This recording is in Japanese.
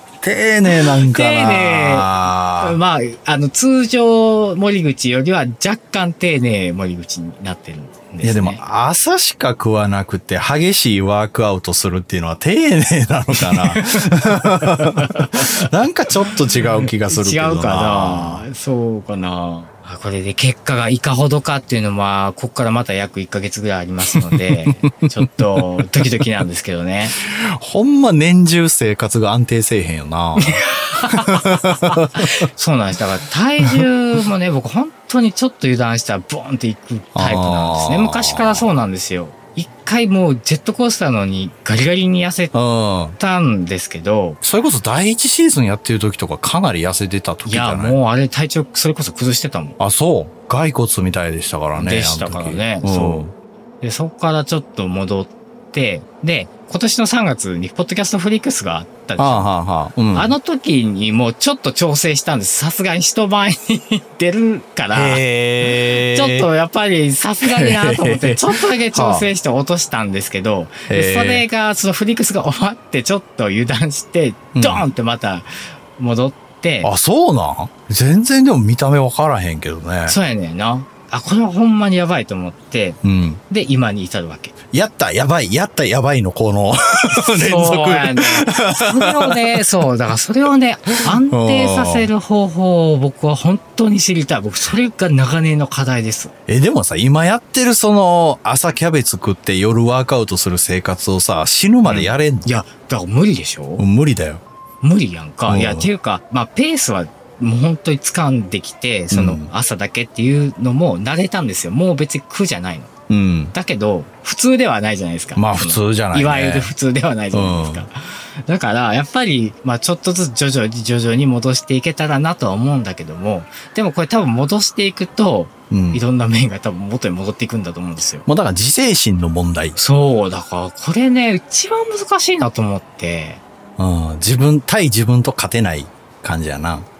丁寧なんかな丁寧まああの通常盛り口よりは若干丁寧盛り口になってるんです、ね、いやでも朝しか食わなくて激しいワークアウトするっていうのは丁寧なのかな なんかちょっと違う気がするけどな。違うかなそうかなあこれで結果がいかほどかっていうのは、ここからまた約1ヶ月ぐらいありますの で、ちょっとドキドキなんですけどね。ほんま年中生活が安定せえへんよ な。そうなんです。だから体重も ね、僕本当にちょっと油断したらボーンっていくタイプなんですね。あー昔からそうなんですよ。一回もうジェットコースターのにガリガリに痩せうん。たんですけど、それこそ第一シーズンやってる時とかかなり痩せてた時いじや、ゃないもうあれ体調それこそ崩してたもん。あ、そう。骸骨みたいでしたからね。でしたからねあの時そで、そこからちょっと戻って、で、今年の3月にポッドキャストフリックスがあったでしはょ。あはあはあ。うん。あの時にもうちょっと調整したんです。さすがに人前に出るから。へーちょっとやっぱりさすがになと思 って、ちょっとだけ調整して落としたんですけど、へでえそれが、そのフリックスが終わって、ちょっと油断して、うんドーンってまた戻って、あ、そうなん全然でも見た目わからへんけどね。そうやねんな。あ、これはほんまにやばいと思って、うん。で、今に至るわけ。やった、やばい、やった、やばいの、こ の連そう続。やねん。それを ね、そう、だからそれをね、安定させる方法を僕は本当に知りたい。僕、それが長年の課題です。え、でもさ、今やってるその、朝キャベツ食って夜ワークアウトする生活をさ、死ぬまでやれんのい、や、だから無理でしょ無理だよ。無理やんか。うんいや、っていうか、まあ、ペースは、もう本当に掴んできて、そうのん朝だけっていうのも慣れたんですよ。もう別に苦じゃないの。うん。だけど、普通ではないじゃないですか。まあその普通じゃないねいわゆる普通ではないじゃないですか。だから、やっぱり、まあちょっとずつ徐々に徐々に戻していけたらなとは思うんだけども、でもこれ多分戻していくと、うんい。ろんな面が多分元に戻っていくんだと思うんですよ。もうだから自制心の問題。そう、だからこれね、一番難しいなと思って、うん。自分、対自分と勝てない。感じやな。